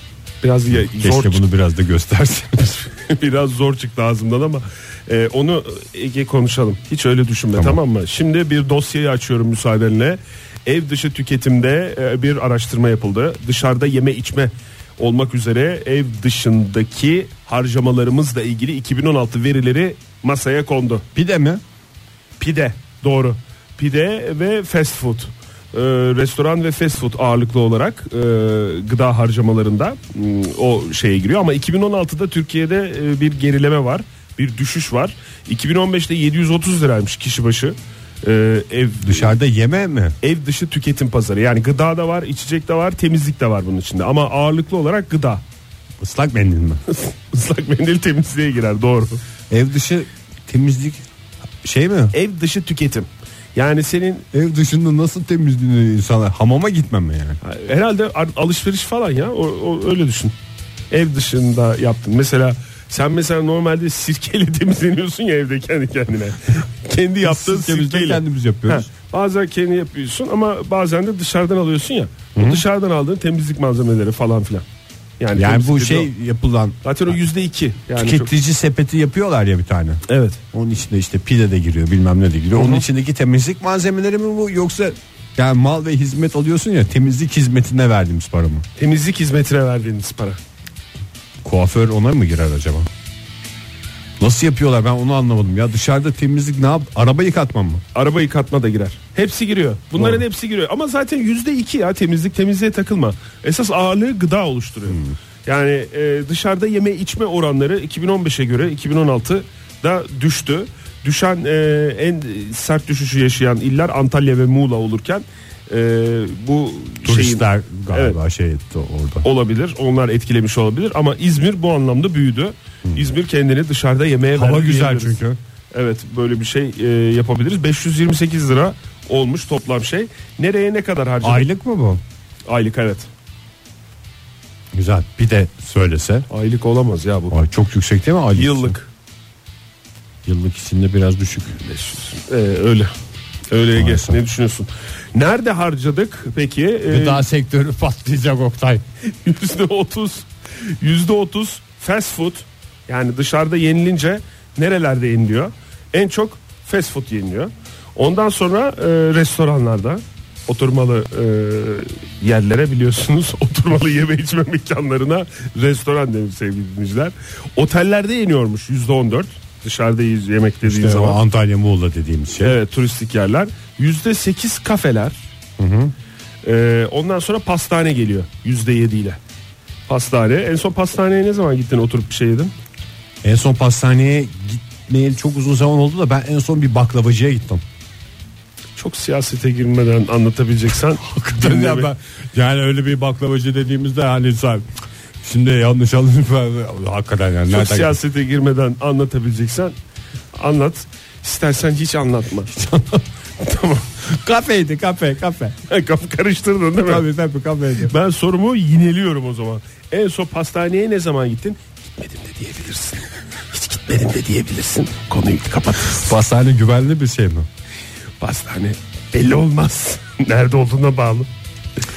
Biraz ya, Keşke zor bunu biraz da gösterseniz. biraz zor çıktı ağzımdan ama e, onu Ege konuşalım. Hiç öyle düşünme tamam. mı? Şimdi bir dosyayı açıyorum müsaadenle. Ev dışı tüketimde e, bir araştırma yapıldı. Dışarıda yeme içme olmak üzere ev dışındaki harcamalarımızla ilgili 2016 verileri masaya kondu. Pide mi? Pide doğru. Pide ve fast food. Ee, restoran ve fast food ağırlıklı olarak e, gıda harcamalarında mm, o şeye giriyor ama 2016'da Türkiye'de e, bir gerileme var. Bir düşüş var. 2015'te 730 liraymış kişi başı. Ee, ev Dışarıda yeme mi? ev dışı tüketim pazarı. Yani gıda da var, içecek de var, temizlik de var bunun içinde ama ağırlıklı olarak gıda. Islak mendil mi? Islak mendil temizliğe girer doğru. Ev dışı temizlik şey mi? Ev dışı tüketim. Yani senin Ev dışında nasıl temizliğini insanlar? Hamama gitmem mi yani? Herhalde ar- alışveriş falan ya o, o- öyle düşün. Ev dışında yaptın. Mesela sen mesela normalde sirkeyle temizleniyorsun ya evde kendi kendine. kendi yaptığın Sirkemizde sirkeyle. kendimiz yapıyoruz. Ha, bazen kendi yapıyorsun ama bazen de dışarıdan alıyorsun ya. O dışarıdan aldığın temizlik malzemeleri falan filan. Yani, Yani bu temizlik şey dediği o. yapılan Zaten o yüzde iki. Yani çok- tüketici sepeti yapıyorlar ya bir tane. evet. Onun içinde işte pide de giriyor bilmem ne de giriyor. Onun içindeki temizlik malzemeleri mi bu yoksa yani mal ve hizmet alıyorsun ya temizlik hizmetine verdiğimiz para mı? Temizlik hizmetine verdiğiniz para. Kuaför ona mı girer acaba? Nasıl yapıyorlar ben onu anlamadım ya dışarıda temizlik ne yap? Araba yıkatmam mı? Araba yıkatma da girer. Hepsi giriyor. Bunların hepsi giriyor. Ama zaten yüzde iki ya temizlik temizliğe takılma. Esas ağırlığı gıda oluşturuyor. Yani e, dışarıda yeme içme oranları 2015'e göre 2016'da düştü. Düşen e, en sert düşüşü yaşayan iller Antalya ve Muğla olurken e, bu şeyin Turistler galiba şey etti orada. olabilir. Onlar etkilemiş olabilir ama İzmir bu anlamda büyüdü. İzmir kendini dışarıda yemeğe Hmm. Hava verdi güzel diyebiliriz. çünkü. Evet böyle bir şey e, yapabiliriz. 528 lira olmuş toplam şey. Nereye ne kadar harcadık? Aylık mı bu? Aylık evet. Güzel bir de söylese. Aylık olamaz ya bu. Ay çok yüksek değil mi? Aylık. Yıllık. Yıllık içinde biraz düşük. Ee, öyle. Öyle Ege. Maalesef. Ne düşünüyorsun? Nerede harcadık peki? Ee, Gıda sektörü patlayacak Oktay. %30 %30 fast food yani dışarıda yenilince nerelerde yeniliyor? En çok fast food yeniliyor. Ondan sonra e, restoranlarda oturmalı e, yerlere biliyorsunuz oturmalı yeme içme mekanlarına restoran denir sevgili dinleyiciler. Otellerde yeniyormuş %14 dışarıda yiyiz- yemek dediği İşte o zaman. Antalya Muğla dediğimiz şey. Evet turistik yerler. Yüzde sekiz kafeler. Ee, ondan sonra pastane geliyor yüzde ile. Pastane. En son pastaneye ne zaman gittin oturup bir şey yedin? En son pastaneye gitmeyeli çok uzun zaman oldu da ben en son bir baklavacıya gittim. Çok siyasete girmeden anlatabileceksen. dinleme. yani öyle bir baklavacı dediğimizde hani sen şimdi yanlış anladın hakikaten yani. Çok nereden- siyasete girmeden anlatabileceksen anlat. İstersen hiç anlatma. tamam. Kafeydi kafe kafe. Kafı karıştırdın değil mi? Tabii tabii kafeydi. Ben sorumu yineliyorum o zaman. En son pastaneye ne zaman gittin? Gitmedim de diyebilirsin. Hiç gitmedim. benim de diyebilirsin. Konuyu kapatırız. Pastane güvenli bir şey mi? Pastane belli olmaz. Nerede olduğuna bağlı.